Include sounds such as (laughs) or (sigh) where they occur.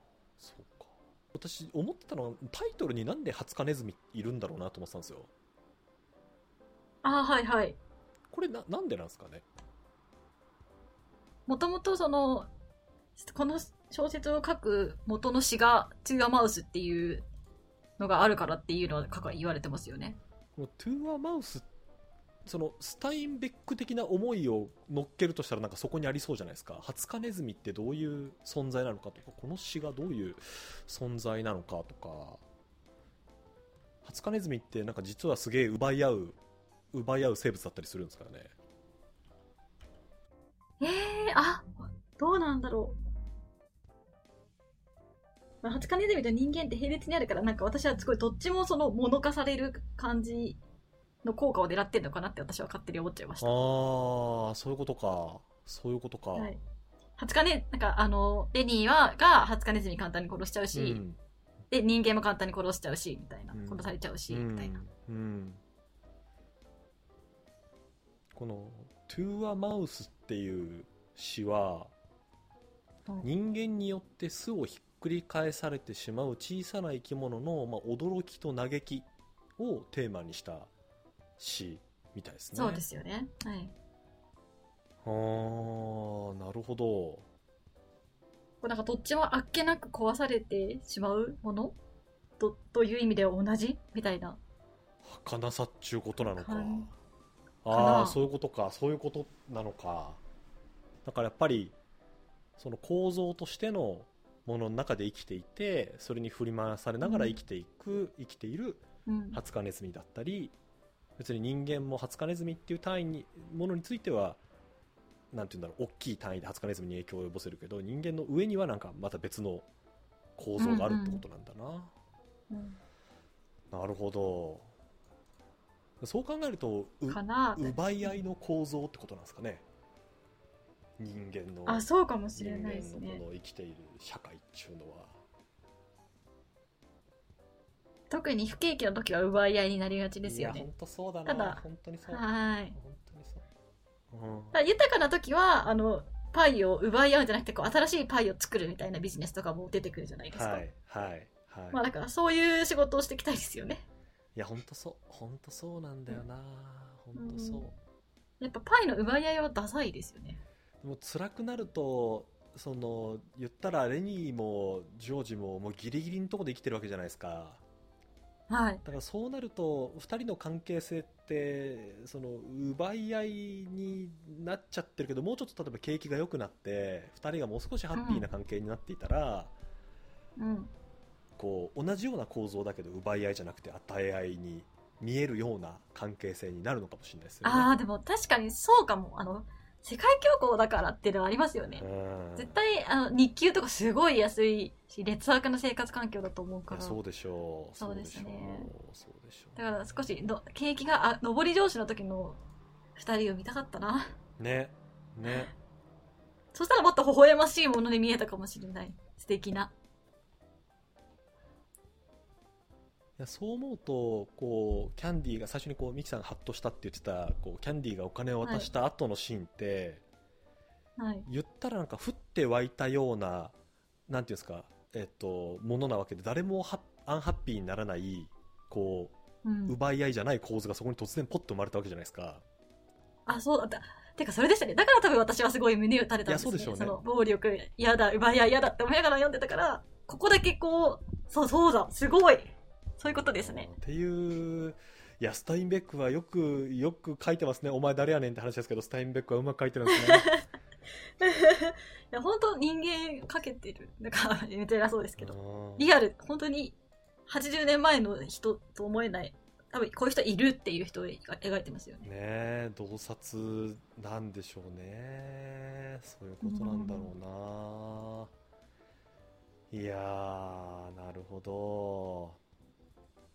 そうか。私思ってたのはタイトルになんでハツカネズミいるんだろうなと思ってたんですよ。あ、はいはい。これななんでなんですかねもともとその、この小説を書く元の詩が、トゥーアマウスっていうのがあるからっていうのは言われてますよね。このトゥーアマウスそのスタインベック的な思いを乗っけるとしたらなんかそこにありそうじゃないですか。ハツカネズミってどういう存在なのかとかこの詩がどういう存在なのかとか。ハツカネズミってなんか実はすげえ奪い合う奪い合う生物だったりするんですからね。ええあ、どうなんだろう。まあ、ハツカネズミと人間って並列にあるから、なんか私はすごいどっちもその物化される感じの効果を狙ってるのかなって私は勝手に思っちゃいました。ああそういうことかそういうことか、はい。ハツカネ、なんかあの、レニーは、がハツカネズミ簡単に殺しちゃうし、うんで、人間も簡単に殺しちゃうし、みたいな。うん殺されちゃうし、うんみたいな。うんこの「トゥーアマウス」っていう詩はうん。人間によって巣をひっくり返されてしまう小さな生き物の、まあ、驚きと嘆きをテーマにした詩みたいですね。そうですよね。はい。あーなるほど。なんかどっちもあっけなく壊されてしまうもの？とという意味では同じ？みたいな。儚さっちゅうことなのか。かんああそういうことか。そういうことなのか。だからやっぱりその構造としてのものの中で生きていてそれに振り回されながら生きていく、生きているうん。ハツカネズミだったり別に人間もハツカネズミっていう単位にものについてはなんて言うんだろう大きい単位でハツカネズミに影響を及ぼせるけど人間の上にはなんかまた別の構造があるってことなんだな、うん。なるほどそう考えるとうかな奪い合いの構造ってことなんですかね人間のあ、そうかもし人間れないですね。のこの生きている社会っていうのは特に不景気の時は奪い合いになりがちですよね本。当そうだなただ本当にそうはい。本当にそう、うん豊かな時は、あの、パイを奪い合うんじゃなくて、こう、新しいパイを作るみたいなビジネスとかも出てくるじゃないですか。はいはいはいまあだからそういう仕事をしていきたいですよね。いや本当そう本当そうなんだよな本当そう、やっぱパイの奪い合いはダサいですよね。でも辛くなるとその言ったらレニーもジョージももうギリギリのところで生きてるわけじゃないですかはい。だからそうなると2人の関係性ってその奪い合いになっちゃってるけどもうちょっと例えば景気が良くなって2人がもう少しハッピーな関係になっていたら、うん。こう同じような構造だけど奪い合いじゃなくて与え合いに見えるような関係性になるのかもしれないですよね。ああ、でも確かにそうかも。あの、世界恐慌だからっていうのはありますよね。うん絶対、あの、日給とかすごい安いし、劣悪な生活環境だと思うから。そうでしょうそうですねそうでしょうだから少しの、景気が、あ、上り調子の時の二人を見たかったな。ねね (laughs) そしたらもっと微笑ましいものに見えたかもしれない。素敵な。やそう思うとこうキャンディーが最初にこうミキさんがハッとしたって言ってたこうキャンディーがお金を渡した後のシーンって、はい。言ったらなんか降って湧いたようななんていうんですかえっとものなわけで誰もアンハッピーにならないこう。うん奪い合いじゃない構図がそこに突然ポッと生まれたわけじゃないですかあ、そうだった。てか、それでしたね。だから多分私はすごい胸を打たれたんですね。いやそうでしょうねの、暴力、嫌だ、奪い合い嫌だって思いながら読んでたから、ここだけこう、そうそうだ、すごい。そういうことですね。っていういやスタインベックはよくよく書いてますねお前誰やねんって話ですけどスタインベックはうまく書いてるんですねいや、(laughs) 本当人間かけてる。なんか、めっちゃ偉そうですけど。うんリアル、本当に80年前の人と思えない。多分こういう人いるっていう人を描いてますよね。ねえ洞察なんでしょうねそういうことなんだろうな、いやーなるほど